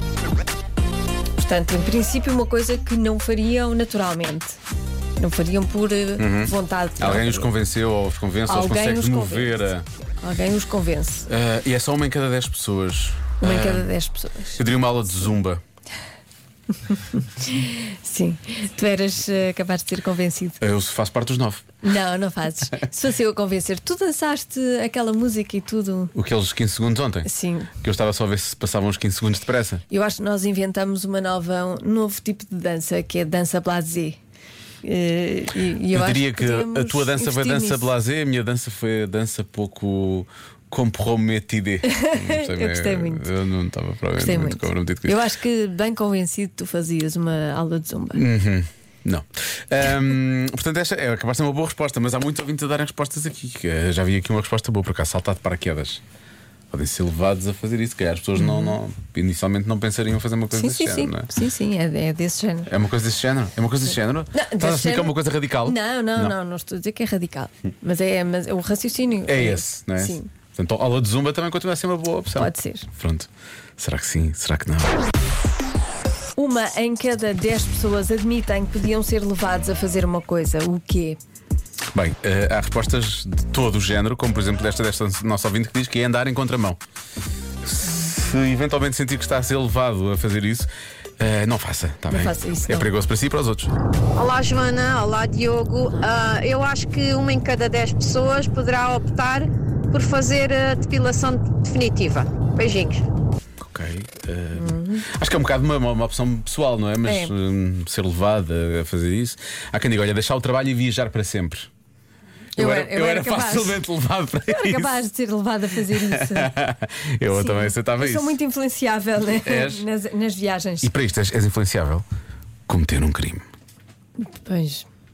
Portanto, em princípio, uma coisa que não fariam naturalmente. Não fariam por eh, vontade. Uhum. Alguém os convenceu ou os convence, ou os Alguém consegue os mover a. Alguém os convence. Ah, e é só uma em cada 10 pessoas. Uma em Ah, cada 10 pessoas. Eu diria uma aula de zumba. Sim. Tu eras eh, capaz de ser convencido. Eu faço parte dos 9. Não, não fazes. Se fosse eu a convencer, tu dançaste aquela música e tudo. Aqueles 15 é segundos ontem. Sim. Que eu estava só a ver se passavam os 15 segundos depressa. Eu acho que nós inventamos uma nova, um novo tipo de dança, que é a dança blasé. Eh, E, e Eu, acho diria que, a podíamos tua dança foi a investir dança nisso. blasé, a minha dança foi a dança pouco comprometida. Não sei Eu bem, gostei muito. Eu não estava provavelmente Gostei muito, muito. comprometido com isso. Eu acho que bem convencido tu fazias uma aula de zumba. Hum, Não. Ahm, portanto, esta é, acabaste de ser uma boa resposta, mas há muitos ouvintes a darem respostas aqui. que, eh, Já vi aqui uma resposta boa, por acaso, saltar de paraquedas. Podem ser levados a fazer isso, se calhar as pessoas não, não, inicialmente não pensariam em fazer uma coisa Sim, desse sim, sim. género, não é? Sim, sim, é, é desse género. É uma coisa desse género? É uma coisa desse género? Não, Estás a desse assumir que é género- uma coisa radical? Hum. Não, não, não, não, estou a dizer que é radical. Mas é, mas é o raciocínio. É esse, não é? Sim. Portanto, aula de zumba também continua a ser uma boa opção. Pode ser. Pronto. Será que sim? Será que não? Uma em cada 10 pessoas admitem que podiam ser levados a fazer uma coisa. O quê? Bem, eh, há respostas de todo o género, como por exemplo desta, desta nossa ouvinte que diz que é andar em contramão. Se eventualmente sentir que está a ser levado a fazer isso, eh, não faça, está bem? faça isso, é não. perigoso para si e para os outros. Olá Joana, olá Diogo. Ah, eu acho que uma em cada dez pessoas poderá optar por fazer a depilação definitiva. Beijinhos. Ok. eh, Acho que é um bocado uma, uma- uma opção pessoal, não é? Mas É. hum, ser levado a- a fazer isso. Há quem diga, olha, deixar o trabalho e viajar para sempre. Eu era- eu era capaz. facilmente levado para Era isso. capaz de ser levado a fazer isso. eu Sim. também aceitava Eu isso. Sou muito influenciável né? És. nas, nas viagens. E para isto és, és influenciável? Cometer um crime. Pois.